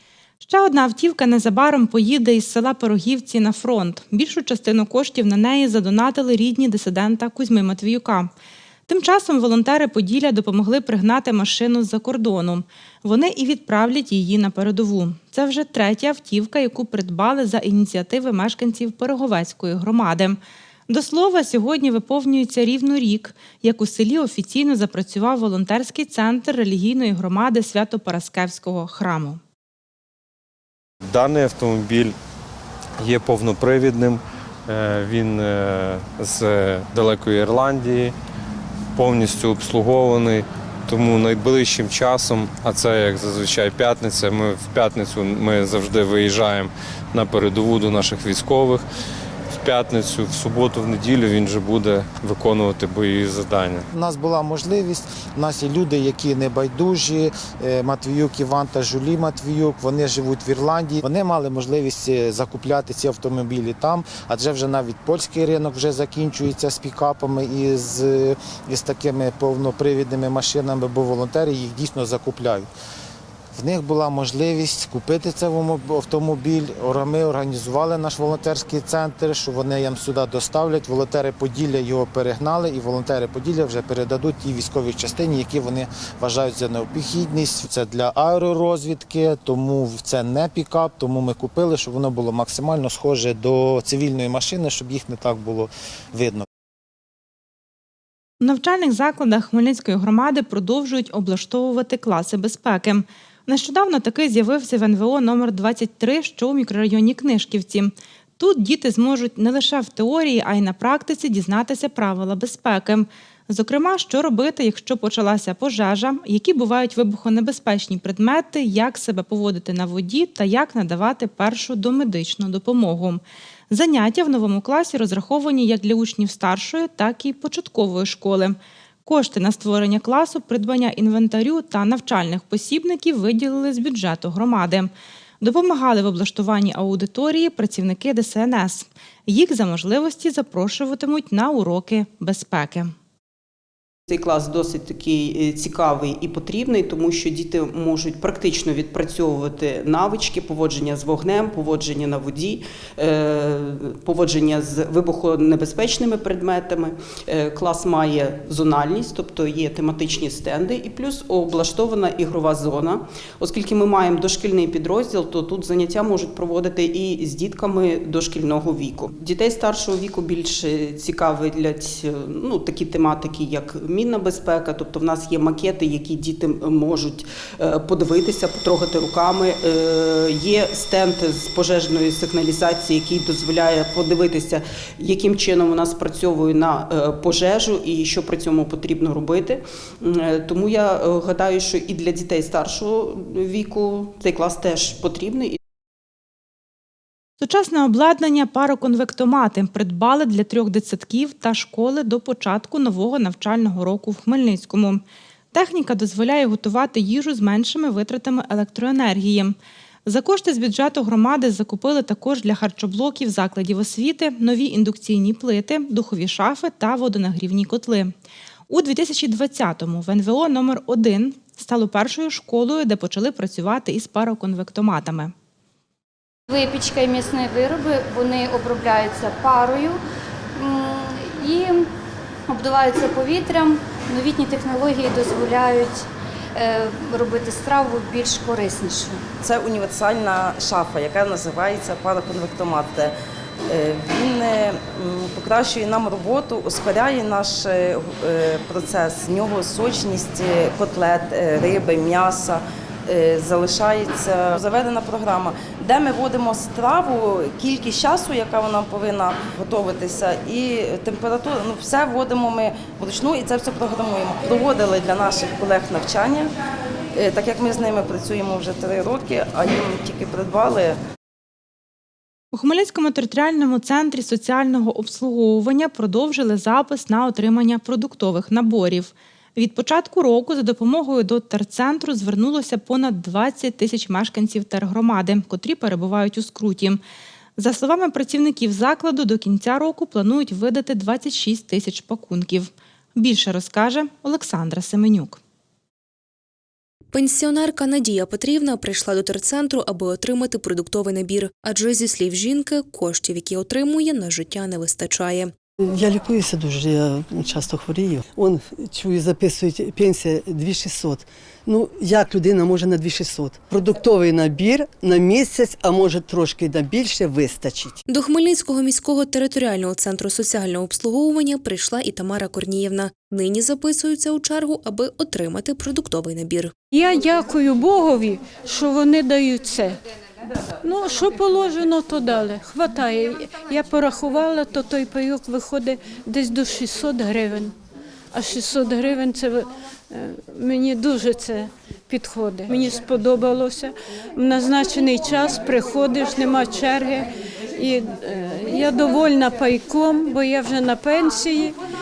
Ще одна автівка незабаром поїде із села Пирогівці на фронт. Більшу частину коштів на неї задонатили рідні дисидента Кузьми Матвіюка. Тим часом волонтери Поділля допомогли пригнати машину з-за кордону. Вони і відправлять її на передову. Це вже третя автівка, яку придбали за ініціативи мешканців Пироговецької громади. До слова, сьогодні виповнюється рівно рік, як у селі офіційно запрацював волонтерський центр релігійної громади Свято-Параскевського храму. Даний автомобіль є повнопривідним. Е, Він е, з далекої Ірландії, повністю обслугований. Тому найближчим часом, а це як зазвичай п'ятниця. Ми в п'ятницю ми завжди виїжджаємо на передову до наших військових. П'ятницю, в суботу, в неділю він вже буде виконувати бойові завдання. У нас була можливість. У нас є люди, які не байдужі. е, Матвіюк Іван та Жулі Матвіюк. Вони живуть в Ірландії. Вони мали можливість е, закупляти ці автомобілі там, адже вже навіть польський ринок вже закінчується з пікапами і з, е, і з такими повнопривідними машинами, бо волонтери їх дійсно закупляють. В них була можливість купити цей автомобіль. Ми організували наш волонтерський центр, що вони їм сюди доставлять. Волонтери Поділля його перегнали, і волонтери Поділля вже передадуть тій військовій частині, які вони вважають за необхідність. Це для аеророзвідки, тому це не пікап. Тому ми купили, щоб воно було максимально схоже до цивільної машини, щоб їх не так було видно. У навчальних закладах Хмельницької громади продовжують облаштовувати класи безпеки. Нещодавно такий з'явився в НВО номер 23, що у мікрорайоні Книжківці. Тут діти зможуть не лише в теорії, а й на практиці дізнатися правила безпеки. Зокрема, що робити, якщо почалася пожежа, які бувають вибухонебезпечні предмети, як себе поводити на воді та як надавати першу домедичну допомогу. Заняття в новому класі розраховані як для учнів старшої, так і початкової школи. Кошти на створення класу, придбання інвентарю та навчальних посібників виділили з бюджету громади. Допомагали в облаштуванні аудиторії працівники ДСНС. Їх за можливості запрошуватимуть на уроки безпеки. Цей клас досить такий е, цікавий і потрібний, тому що діти можуть практично відпрацьовувати навички поводження з вогнем, поводження на воді, е, поводження з вибухонебезпечними предметами. Е, Клас має зональність, тобто є тематичні стенди, і плюс облаштована ігрова зона. Оскільки ми маємо дошкільний підрозділ, то тут заняття можуть проводити і з дітками дошкільного віку. Дітей старшого віку більше цікавлять ну, такі тематики, як мінна безпека. Тобто, в нас є макети, які діти можуть е, подивитися, потрогати руками. Е, Є стенд з пожежної сигналізації, який дозволяє подивитися, яким чином вона спрацьовує на е, пожежу і що при цьому потрібно робити. Тому я гадаю, що і для дітей старшого віку цей клас теж потрібний. Сучасне обладнання пароконвектомати придбали для трьох дитсадків та школи до початку нового навчального року в Хмельницькому. Техніка дозволяє готувати їжу з меншими витратами електроенергії. За кошти з бюджету громади закупили також для харчоблоків закладів освіти нові індукційні плити, духові шафи та водонагрівні котли. У 2020-му в НВО номер 1 стало першою школою, де почали працювати із пароконвектоматами. Випічка і м'ясні вироби вони обробляються парою і обдуваються повітрям. Новітні технології дозволяють е, робити страву більш кориснішою. Це універсальна шафа, яка називається параконвектомат. Е, Він е, покращує нам роботу, ускоряє наш процес. В нього сочність котлет, риби, м'яса. Е, Залишається заведена програма, де ми вводимо страву, кількість часу, яка вона повинна готуватися, і температуру. Ну все вводимо ми вручну і це все програмуємо. Проводили для наших колег навчання. Е, Так як ми з ними працюємо вже три роки, а їм тільки придбали У Хмельницькому територіальному центрі соціального обслуговування продовжили запис на отримання продуктових наборів. Від початку року за допомогою до терцентру звернулося понад 20 тисяч мешканців тергромади, котрі перебувають у скруті. За словами працівників закладу, до кінця року планують видати 26 тисяч пакунків. Більше розкаже Олександра Семенюк. Пенсіонерка Надія Петрівна прийшла до терцентру, аби отримати продуктовий набір, адже зі слів жінки, коштів, які отримує, на життя не вистачає. Я лікуюся дуже, я часто хворію. Он чую, записують пенсія 2600. Ну як людина може на 2600? Продуктовий набір на місяць, а може трошки на більше вистачить. До Хмельницького міського територіального центру соціального обслуговування прийшла і Тамара Корнієвна. Нині записуються у чергу, аби отримати продуктовий набір. Я дякую Богові, що вони дають це. Ну, що положено, то дали. Хватає. Я порахувала, то той пайок виходить десь до 600 гривень. А 600 гривень це е, мені дуже це підходить. Мені сподобалося. В назначений час приходиш, нема черги. І е, я довольна пайком, бо я вже на пенсії.